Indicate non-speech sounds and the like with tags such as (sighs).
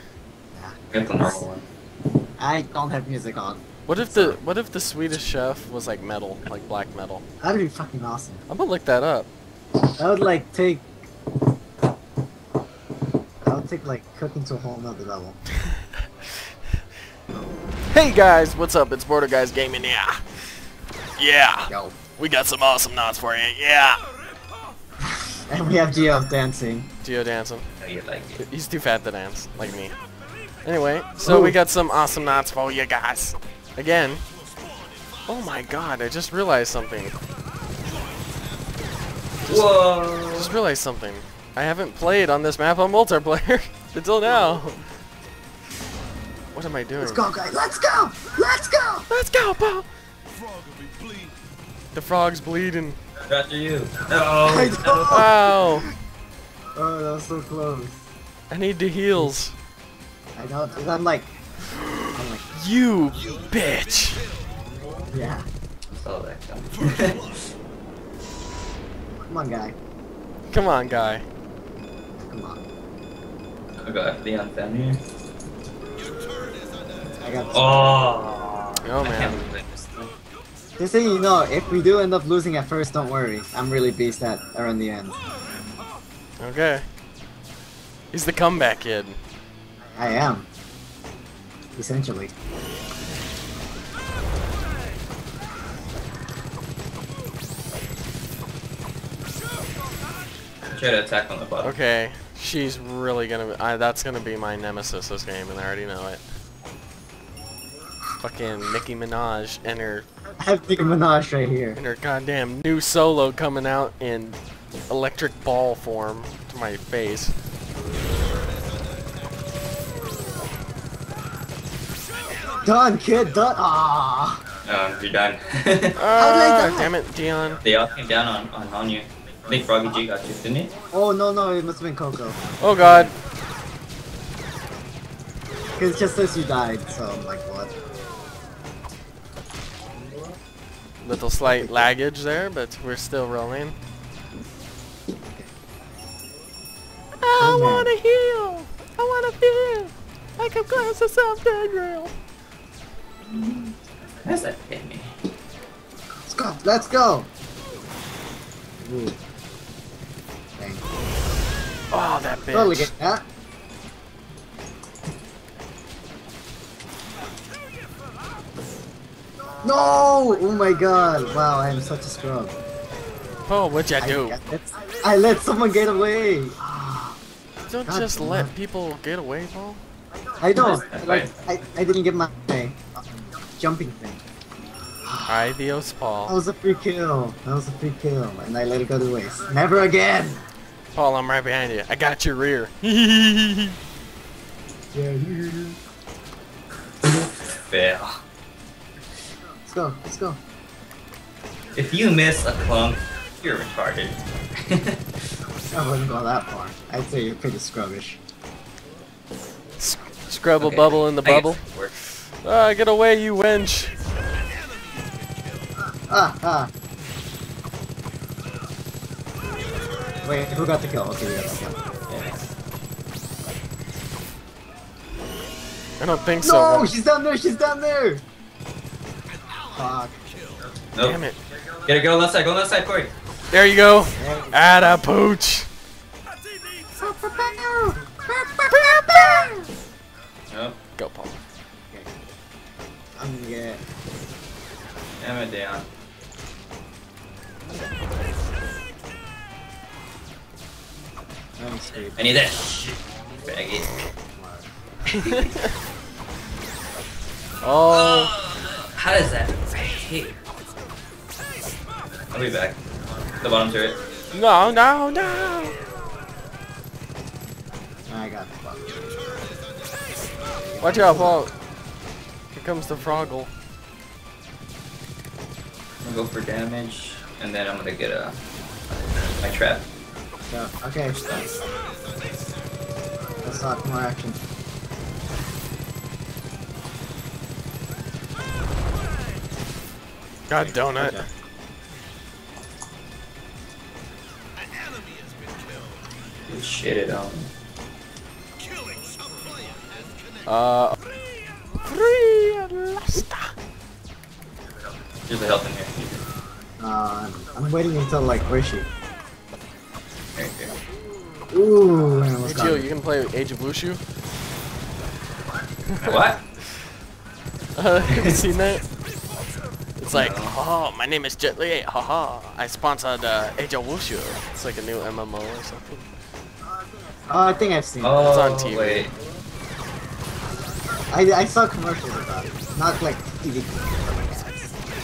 Get the normal one. I don't have music on. What if the what if the Swedish chef was like metal, like black metal? That'd be fucking awesome. I'm gonna look that up. That would like take. That would take like cooking to a whole nother level. Hey guys, what's up? It's Border Guys Gaming. Yeah, yeah. Yo. We got some Awesomenauts for you. Yeah. (laughs) And we have Geo dancing. Geo dancing. How you like? He's too fat to dance, like me. Anyway, so we got some Awesomenauts for you guys. Again. Oh my god, I just realized something. Whoa! Just realized something. I haven't played on this map on multiplayer (laughs) until now. What am I doing? Let's go, guys. Let's go. Let's go. Let's go, Paul! The frog's bleeding. After you. (laughs) I No. know. Wow! Oh, that was so close. I need the heals. I know. 'cause I'm like. I'm like. You you bitch! Yeah. Saw that coming. (laughs) Come on, guy. Come on, guy. Come on. I got FD on fan here. I got. Oh. Oh, I man. Just so you know, if we do end up losing at first, don't worry. I'm really beast at around the end. Okay. He's the comeback kid. I am. Essentially. Try to attack on the bottom. Okay, she's really gonna. I, that's gonna be my nemesis this game, and I already know it. Fucking Nicki Minaj and her I have Nicki Minaj right here. and her goddamn new solo coming out in electric ball form to my face. Done, kid. Done. Ah. Oh, you're done. Ah, die? damn it, Dion. they all came down on, on, on you. I think Froggy G got you, didn't he? Oh no no! It must have been Coco. Oh god. Cause it just says you died, so I'm like, what? Little slight laggage there, but we're still rolling. Oh, I Oh, wanna heal. I wanna feel like a glass of South Grill. How does that hit me? Let's go. Let's go. Ooh. Dang. Oh, that Totally get that. No! Oh my god! Wow, I am such a scrub. Oh, what'd ya I, do? let, I let someone get away. Don't God just damn. let people get away, Paul. I don't. Like. I, I didn't get my uh, jumping thing. (sighs) Adios, That Paul. That was a free kill. That was a free kill, and I let it go to waste. Never again. Paul, I'm right behind you. I got your rear. (laughs) Yeah. yeah. Fail. Let's go. Let's go. If you miss a clunk, you're retarded. (laughs) I wouldn't go that far. I'd say you're pretty scrubbish. Scrub a Okay, bubble in the I bubble. it worked. Ah, get away, you wench. Ah ah. Wait, who got the kill? Okay, we got the kill. Yeah. I don't think so. No, she's down there. She's down there. Fuck. Nope. Damn it. Get her, go left side, go left side, Corey. There you go. Hey. Atta pooch. Nope. Go, Paul. I'm gonna get. Damn it, down. I'm screwed. I need that shit. Baggy. (laughs) Oh, How does that hit? I'll be back. The bottom turret. no, no, no. I got the fuck. Watch out, Paul. Here comes the froggle. I'm gonna go for damage, and then I'm gonna get a my trap. So, okay. Let's talk more action. God donut. Okay. Shit it on. Uh. Free Lasta. There's a health in here. Uh, I'm waiting until like where's she? There. Ooh, hey, Teal, you can play Age of Wushu. what? (laughs) uh, have you seen that? It's like, oh, my name is Jet Li. Haha, I sponsored uh, Age of Wushu. It's like a new MMO or something. Oh, I think I've seen. it. Oh, on TV. wait. I I saw commercials about it, not like TV.